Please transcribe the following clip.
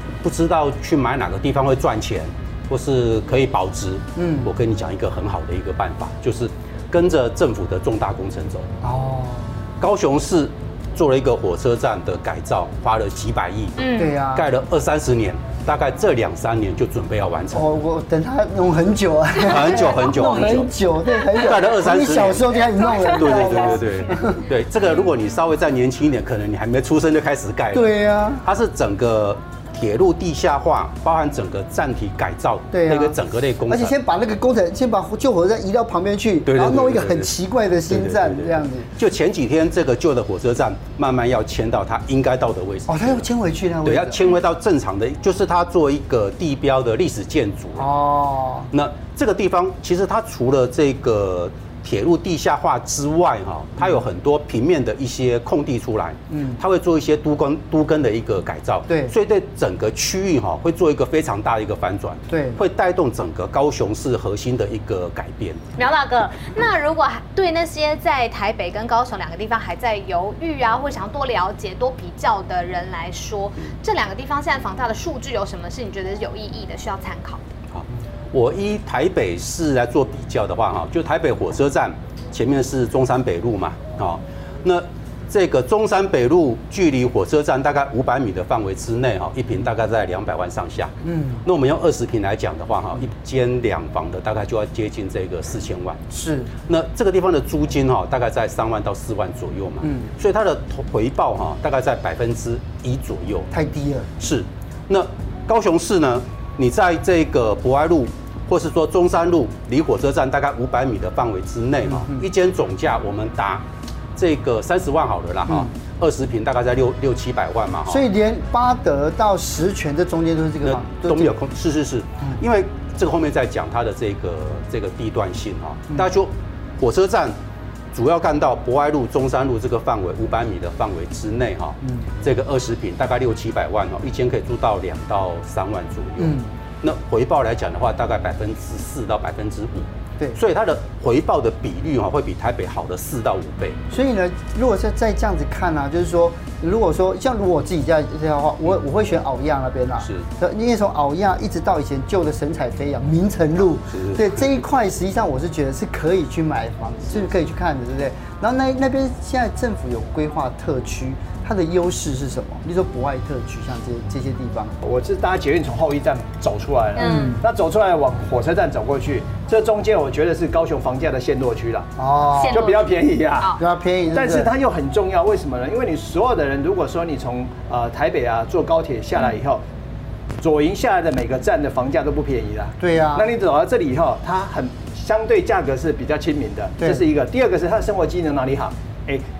不知道去买哪个地方会赚钱，或是可以保值，嗯嗯，我跟你讲一个很好的一个办法，就是跟着政府的重大工程走。哦，高雄市做了一个火车站的改造，花了几百亿，嗯对啊，盖了二三十年，大概这两三年就准备要完成，我哦我等它弄很久啊，很久 很久弄很久很。久，对，很久，盖了二三十你年小时候就开始弄了，对对 对对对对，啊这个如果你稍微再年轻一点，可能你还没出生就开始盖了。对呀、它是整个铁路地下化，包含整个站体改造，对啊那个整个类工而程，且先把那个工程，先把旧火车站移到旁边去，对对对然后弄一个对对很对奇怪的新站这样子。就前几天这个旧的火车站慢慢要迁到它应该到的位置。哦，他又迁回去那个位对，置要迁回到正常的，就是它做一个地标的历史建筑。哦，那这个地方其实它除了这个铁路地下化之外，哈，它有很多平面的一些空地出来，嗯嗯，它会做一些都更都更的一个改造，对所以对整个区域哈会做一个非常大的一个反转，对会带动整个高雄市核心的一个改变。苗大哥，那如果还对那些在台北跟高雄两个地方还在犹豫啊，或想要多了解、多比较的人来说，这两个地方现在房价的数据有什么是你觉得是有意义的、需要参考的？好，我依台北市来做比较的话，哈，就台北火车站前面是中山北路嘛，哦，那这个中山北路距离火车站大概五百米的范围之内，哈，一平大概在两百万上下。嗯，那我们用二十平来讲的话，哈，一间两房的大概就要接近这个四千万。是那这个地方的租金哈、大概在三万到四万左右嘛，嗯嗯，所以它的投回报哈、大概在百分之一左右。太低了，是，那高雄市呢？你在这个博爱路，或是说中山路，离火车站大概五百米的范围之内哈、嗯嗯一间总价我们打这个三十万好了啦嗯哈，二十平大概在六六七百万嘛哈。所以连巴德到石泉这中间呃都是这个那房，都没有这空，是是是嗯，因为这个后面再讲它的这个这个地段性哈、大家说火车站主要干道博爱路、中山路这个范围五百米的范围之内哈、嗯这个二十平大概六七百万哦，一间可以租到两到三万左右，嗯那回报来讲的话，大概百分之四到百分之五，对所以它的回报的比率哈、会比台北好的四到五倍，所以呢，如果是再这样子看啊，就是说，如果说像如果我自己家这样的话，我嗯我会选鳌亚那边啦、是对，因为从鳌亚一直到以前旧的神采飞扬、明城路，啊是对这一块，实际上我是觉得是可以去买房，是可以去看的，对不对？然后那那边现在政府有规划特区，它的优势是什么？你说博爱特区，像这这些地方，我是搭捷运从后一站走出来了，嗯那走出来往火车站走过去，这中间我觉得是高雄房价的陷落区啦，哦，现就比较便宜啊好。比较便宜，对不对但是它又很重要，为什么呢？因为你所有的人，如果说你从呃台北啊坐高铁下来以后，左营下来的每个站的房价都不便宜啦。嗯对啊呀那你走到这里以后，它很相对价格是比较亲民的，对这是一个。第二个是它的生活机能哪里好？哎